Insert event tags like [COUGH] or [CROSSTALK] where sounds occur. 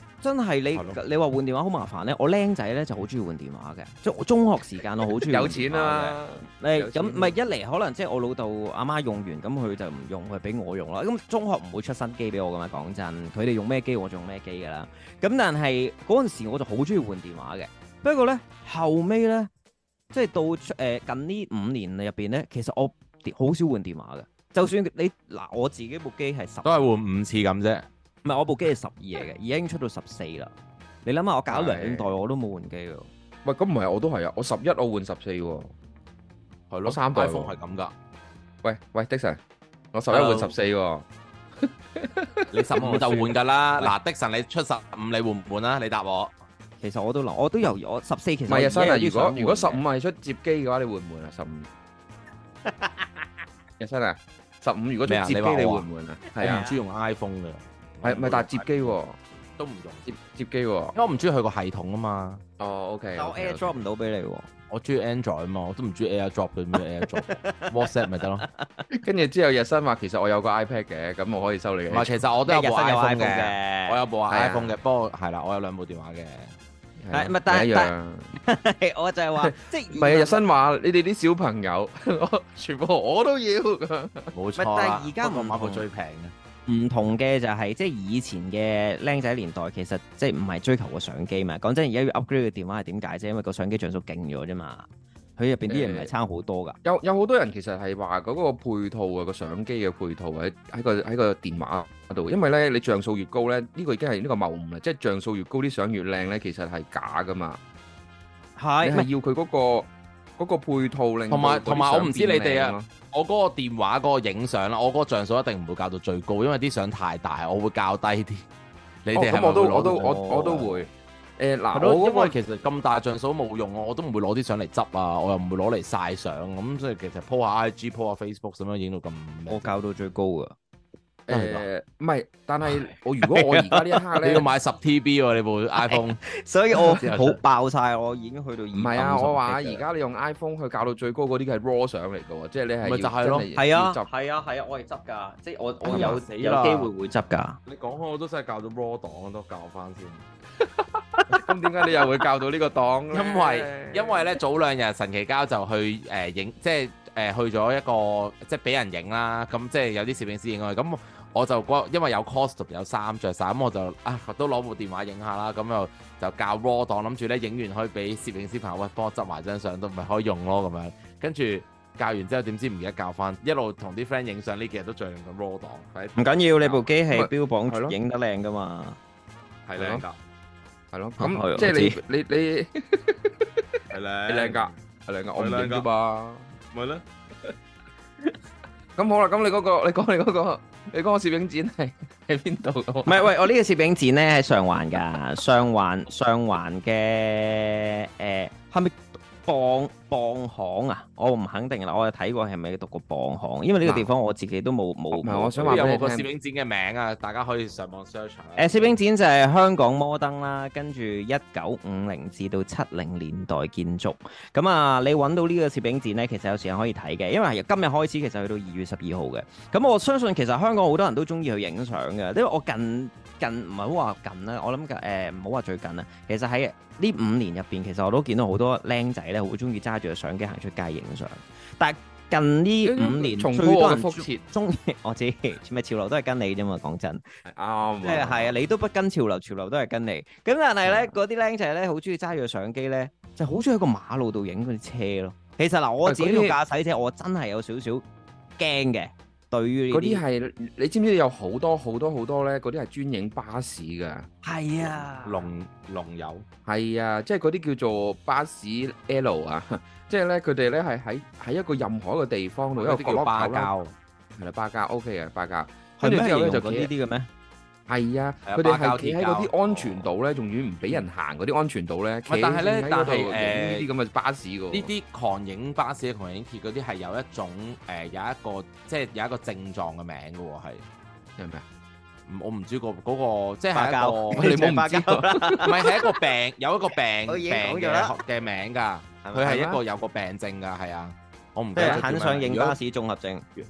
真係係咯你你話換電話好麻煩咧，我僆仔咧就好中意換電話嘅，即係我中學時間我好中意換電有話嘅錢啦。有誒咁錢咪一嚟可能即係我老豆阿媽用完，咁佢就唔用，佢俾我用啦。咁中學唔會出新機俾我噶嘛，講真，佢哋用咩機我就用咩機噶啦。咁但係嗰陣時我就好中意換電話嘅。不過咧後尾咧，即係到出誒、呃近呢五年入邊咧，其實我好少換電話嘅。就算你嗱我自己部機係十，都係唔換五次咁啫。係我部機係十二嚟嘅，而家已經出到十四啦。你諗下，我搞兩代我都冇換機喎。喂，咁唔係我都係啊，我十一我換十四喎。係我咯，三代喎 iPhone 係咁噶，喂喂的神，我十一換 Hello 十四喎。你十 [LAUGHS] 五就換噶啦。啊嗱，的神你出十五，你換唔換啊？你答我。其實我都諗，我都由我十四其實唔係啊，我生啊！而家有如啲想果換如果嘅十五係出接機嘅話，你換唔換啊？十五，[LAUGHS] 日新啊，十五如果出咩啊接機，你你換話我啊唔換啊？係我唔啊，中意用 iPhone 嘅，係咪？但係接機喎，都唔用，接接機喎。因為我唔中意佢個系統啊嘛。哦，OK，但我 AirDrop 唔到俾你喎。我中意 Android 啊嘛，我都唔中意 AirDrop 嘅咩 AirDrop，WhatsApp 咪得咯。跟住之後，日新話其實我有個 iPad 嘅，咁我可以收你唔係，嘅。其實我都有部 iPhone 嘅，我嘅，有部係啊 iPhone 嘅，不過係啦，我有兩部電話嘅。係啊唔係但係一樣。係 [LAUGHS] 我就係話，即係唔係啊，日新話你哋啲小朋友， [LAUGHS] 我全部我都要。係冇錯啦但係而家唔不過買部同最平嘅，唔同嘅就係即係以前嘅僆仔年代，其實即係唔係追求個相機嘛。講真，而家要 upgrade 嘅電話係點解啫？因為個相機像素勁咗啫嘛。佢入邊啲嘢唔係差好多㗎。有有好多人其實係話嗰個配套啊，個相機嘅配套喺喺個喺個電話度，因為咧你像素越高咧，呢、個已經係呢個謬誤啦，即係像素越高啲相越靚咧，其實係假噶嘛，你係唔係係要佢嗰、個嗰、個配套令到同埋嗰啲同埋我唔知你哋啊相變靚咯，我嗰個電話嗰個影相啦，我嗰個像素一定唔會校到最高，因為啲相太大，我會校低啲。你哋哦係咁咪我都會攞我都到我哦我都會誒嗱、係咯我嗰、因為個其實咁大像素冇用，我都唔會攞啲相嚟執啊，我又唔會攞嚟晒相，咁所以其實 po 下 IG、po 下 Facebook 咁樣影到咁我靚。校到最高㗎？真係㗎誒唔係，但係我如果我而家呢一刻你要咧，買十 TB 喎，你部 iPhone 所以我真係好爆晒，我已經去到二唔係啊，我話而家你用 iPhone 去校到最高嗰啲係 RAW 相嚟嘅喎，即係你係咪就係係咯係啊係啊係啊，我係執㗎，即係我我哎呀有死有啦機會會執㗎。你講開我都真係教到 RAW 檔都教翻先，咁點解你又會教到呢個檔呢因為因為咧早兩日神奇交就去誒影、即係誒、去咗一個即係俾人影啦，咁即係有啲攝影師影佢，咁我就嗰因為有 costume 有衫着晒，咁我就啊都攞部電話影下啦，咁又就教 RAW 檔，諗住咧影完可以俾攝影師朋友喂幫我執埋張相，都咪可以用咯咁樣。跟住教完之後點知唔記得教翻，一路同啲 friend 影相呢幾日都仲用緊 RAW 檔，係唔緊要，你部機係咪標係咯榜影得靚噶嘛，係係靚咯㗎，係咯，啊係咁啊即我係你你你 [LAUGHS] 係你靚靚㗎，係靚㗎，我唔係靚靚㗎㗎嘛。咪咧。咁好啦，咁你嗰個你講你嗰個你嗰個攝影展係 [LAUGHS] 喺邊度唔？係，喂，我呢個攝影展咧喺上環㗎，上環上環嘅誒係咪磅磅行啊？我唔肯定啦，我有睇過係咪讀過磅行，因為呢個地方我自己都冇冇。唔係我想話咁俾有你冇個聽攝影展嘅名啊？大家可以上網 search 下啦。誒呃攝影展就係香港摩登啦，跟住一九五零至到七零年代建築。咁啊，你揾到呢個攝影展呢，其實有時間可以睇嘅，因為由今日開始其實去到二月十二號嘅。咁我相信其實香港好多人都中意去影相嘅，因為我近近唔係好話近啦，我諗近誒唔好話最近啦，其實喺呢五年入邊，其實我都見到好多僆仔咧好中意揸住個相機行出街影相，但係近呢五年嗯重最複多我嘅人覆轍，中意我知咩潮流都係跟你啫嘛，講真。係啱即係係啊，你都不跟潮流，潮流都係跟你。咁但係咧，嗰啲僆仔咧，好中意揸住個相機咧，就好中意喺個馬路度影嗰啲車咯。其實嗱，我喂自己嗰做啲駕駛者，我真係有少少驚嘅。對於呢嗰啲係你知唔知有好多好多好多咧？嗰啲係專影巴士㗎。係啊，龍龍友係啊，即係嗰啲叫做巴士 L 啊， [LAUGHS] 即係咧佢哋咧係喺喺一個任何一個地方度，一嗰個啲角叫落巴頭啦，膠，係啦，巴架 OK 嘅巴架，係跟住咩之形後咧容就過企呢喺啲嘅咩？係啊，係啊佢哋係巴膠企鐵喺嗰膠啲安全島咧，仲要唔俾人行嗰啲安全島咧，企喂但係咧企喺但嗰係度影呢啲誒咁嘅巴士㗎喎。呢啲狂影巴士、狂影鐵嗰啲係有一種誒、有一個即係有一個症狀嘅名嘅喎，係係咪啊？唔我唔知個嗰、個即係巴一個膠， [LAUGHS] 你冇唔 [LAUGHS] 巴知膠啦，唔係係一個病有一個病我已經講病咗啦嘅嘅名㗎，[LAUGHS] 佢佢係係一個有個病症㗎，係啊，我唔即記係得咗叫很咩想名影如果巴士綜合症。